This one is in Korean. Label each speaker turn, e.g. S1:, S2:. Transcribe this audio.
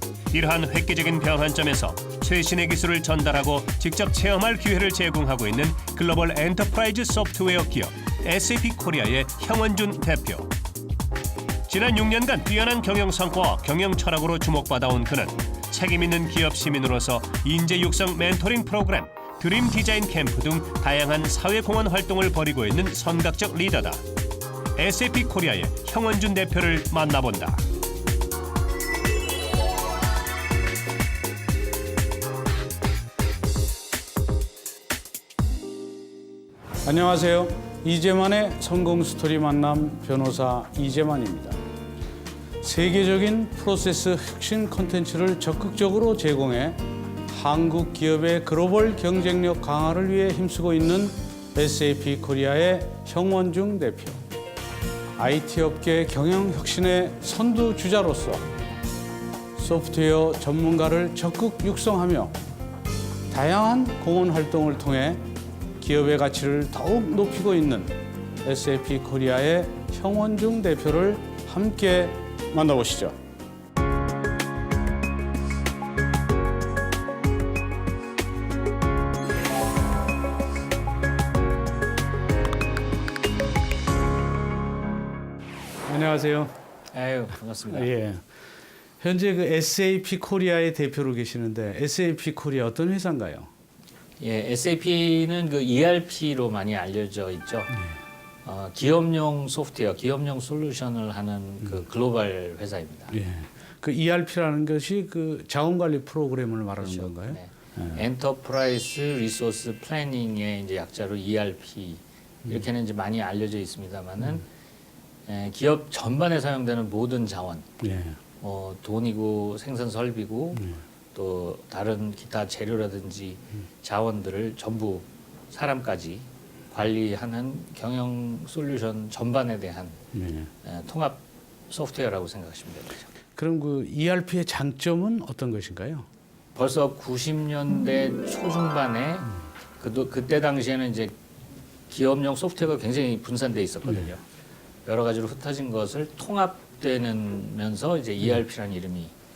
S1: 이러한 획기적인 변환점에서 최신의 기술을 전달하고 직접 체험할 기회를 제공하고 있는 글로벌 엔터프라이즈 소프트웨어 기업 SAP 코리아의 형원준 대표. 지난 6년간 뛰어난 경영 성과와 경영 철학으로 주목받아온 그는 책임 있는 기업 시민으로서 인재 육성 멘토링 프로그램, 드림 디자인 캠프 등 다양한 사회 공헌 활동을 벌이고 있는 선각적 리더다. SAP 코리아의 형원준 대표를 만나본다.
S2: 안녕하세요. 이재만의 성공 스토리 만남 변호사 이재만입니다. 세계적인 프로세스 혁신 콘텐츠를 적극적으로 제공해 한국 기업의 글로벌 경쟁력 강화를 위해 힘쓰고 있는 SAP 코리아의 형원중 대표. IT 업계 경영 혁신의 선두 주자로서 소프트웨어 전문가를 적극 육성하며 다양한 공헌 활동을 통해 기업의 가치를 더욱 높이고 있는 SAP 코리아의 형원중 대표를 함께 만나보시죠. 안녕하세요.
S3: 아유 반갑습니다.
S2: 예. 현재 그 SAP 코리아의 대표로 계시는데 SAP 코리아 어떤 회사인가요?
S3: 예, SAP는 그 ERP로 많이 알려져 있죠. 어, 기업용 소프트웨어, 기업용 솔루션을 하는 그 글로벌 회사입니다.
S2: 예. 그 ERP라는 것이 그 자원 관리 프로그램을 말하는
S3: 그렇죠.
S2: 건가요?
S3: 네. 엔터프라이즈 리소스 플래닝의 이제 약자로 ERP 이렇게는 이제 많이 알려져 있습니다만은 에, 기업 전반에 사용되는 모든 자원,
S2: 예.
S3: 뭐 돈이고 생산 설비고 또 다른 기타 재료라든지 자원들을 전부 사람까지 관리하는 경영 솔루션 전반에 대한
S2: 예.
S3: 에, 통합 소프트웨어라고 생각하시면 됩니다.
S2: 그럼 그 ERP의 장점은 어떤 것인가요?
S3: 벌써 90년대 초중반에 그도 그때 당시에는 이제 기업용 소프트웨어가 굉장히 분산돼 있었거든요. 여러 가지로 흩어진 것을 통합되면서 이제 ERP라는 이름이